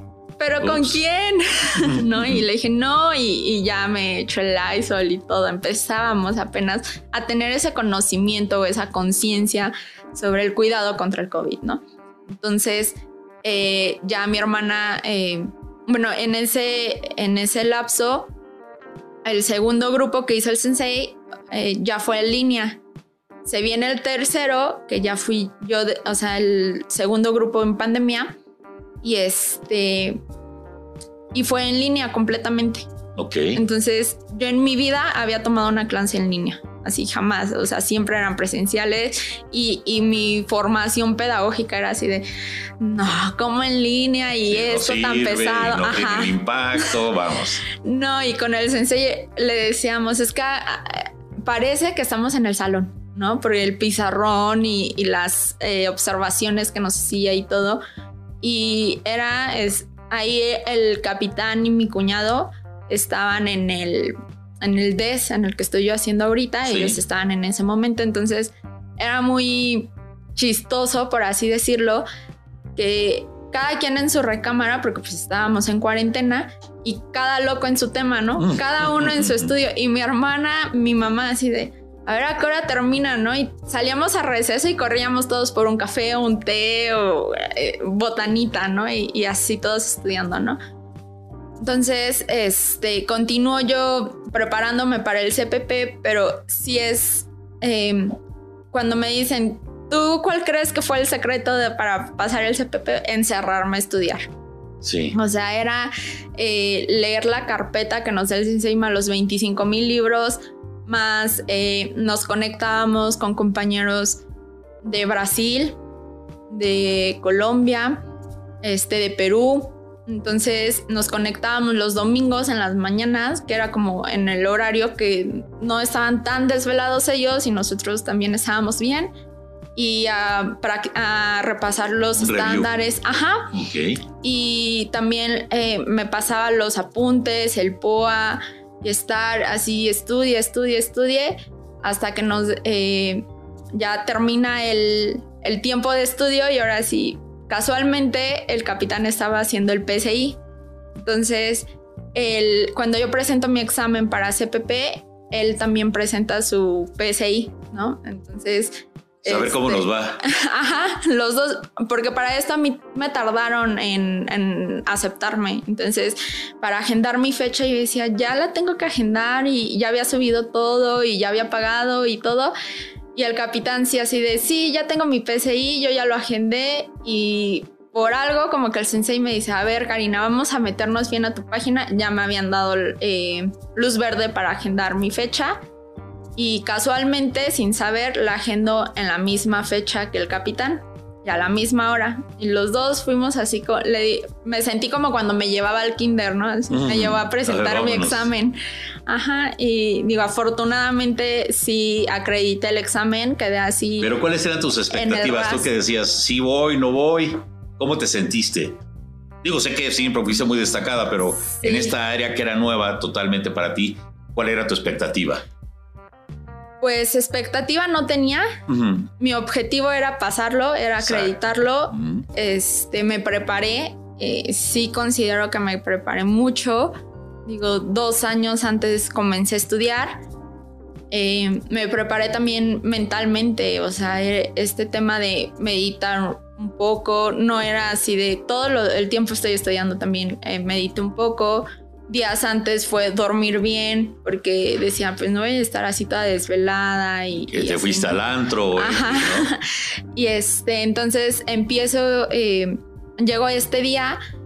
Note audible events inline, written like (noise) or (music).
¿pero con quién? (laughs) ¿No? Y le dije, no, y, ya me echo el ISOL y todo. Empezábamos apenas a tener ese conocimiento o esa conciencia sobre el cuidado contra el COVID, ¿no? Entonces, eh, ya mi hermana, eh, bueno, en ese, en ese lapso, el segundo grupo que hizo el sensei eh, ya fue en línea. Se viene el tercero, que ya fui yo, o sea, el segundo grupo en pandemia y este y fue en línea completamente. Ok. Entonces, yo en mi vida había tomado una clase en línea. Así jamás, o sea, siempre eran presenciales y, y mi formación pedagógica era así de, no, como en línea y esto tan pesado. No Ajá. impacto, (laughs) vamos. No, y con el sensei le decíamos, es que ah, parece que estamos en el salón, ¿no? Por el pizarrón y, y las eh, observaciones que nos hacía y todo. Y era, es, ahí el capitán y mi cuñado estaban en el, en el DES en el que estoy yo haciendo ahorita, ellos estaban en ese momento, entonces era muy chistoso, por así decirlo, que cada quien en su recámara, porque pues estábamos en cuarentena, y cada loco en su tema, ¿no? Mm. Cada uno en su (laughs) estudio. Y mi hermana, mi mamá así de, a ver a qué hora termina, ¿no? Y salíamos a receso y corríamos todos por un café o un té o eh, botanita, ¿no? Y, así todos estudiando, ¿no? Entonces, este, continúo yo preparándome para el CPP, pero si es em, cuando me dicen, ¿tú cuál crees que fue el secreto para pasar el CPP? Encerrarme a estudiar. Sí. O sea, era eh, leer la carpeta que nos da el encima los 25 mil libros, más eh, nos conectábamos con compañeros de Brasil, de Colombia, este, de Perú. Entonces nos conectábamos los domingos en las mañanas, que era como en el horario que no estaban tan desvelados ellos y nosotros también estábamos bien. Y a, repasar los estándares. Ajá. Y también eh, me pasaba los apuntes, el POA, y estar así, estudie, estudie, estudie, hasta que nos eh, ya termina el, el, tiempo de estudio y ahora sí, casualmente el capitán estaba haciendo el PSI. Entonces, el, cuando yo presento mi examen para CPP, él también presenta su PSI, ¿no? Entonces, Saber cómo nos va. (laughs) Ajá, los dos, porque para esto a mí me tardaron en, aceptarme. Entonces, para agendar mi fecha, yo decía, ya la tengo que agendar y ya había subido todo y ya había pagado y todo. Y el capitán sí así de, sí, ya tengo mi PCI, yo ya lo agendé y por algo como que el sensei me dice, a ver, Karina, vamos a meternos bien a tu página. Ya me habían dado eh, luz verde para agendar mi fecha. Y casualmente, sin saber, la agendó en la misma fecha que el capitán y a la misma hora. Y los dos fuimos así, le me sentí como cuando me llevaba al kinder, ¿no? me llevó a presentar mi examen. Ajá, y digo, afortunadamente sí acredité el examen, quedé así. Pero ¿cuáles eran tus expectativas? Tú que decías, sí voy, no voy, ¿cómo te sentiste? Digo, sé que siempre fuiste muy destacada, pero en esta área que era nueva totalmente para ti, ¿cuál era tu expectativa? Pues expectativa no tenía. Mi objetivo era pasarlo, era acreditarlo. Este, me preparé. Eh, sí considero que me preparé mucho. Digo, dos años antes comencé a estudiar. Eh, me preparé también mentalmente, o sea, e, este tema de meditar un poco, no era así de todo el tiempo estoy estudiando también, eh, medito un poco, días antes fue dormir bien, porque decía, pues no voy a estar así toda desvelada y... Que te fuiste al antro. (laughs) Y este, entonces empiezo, eh, llego este día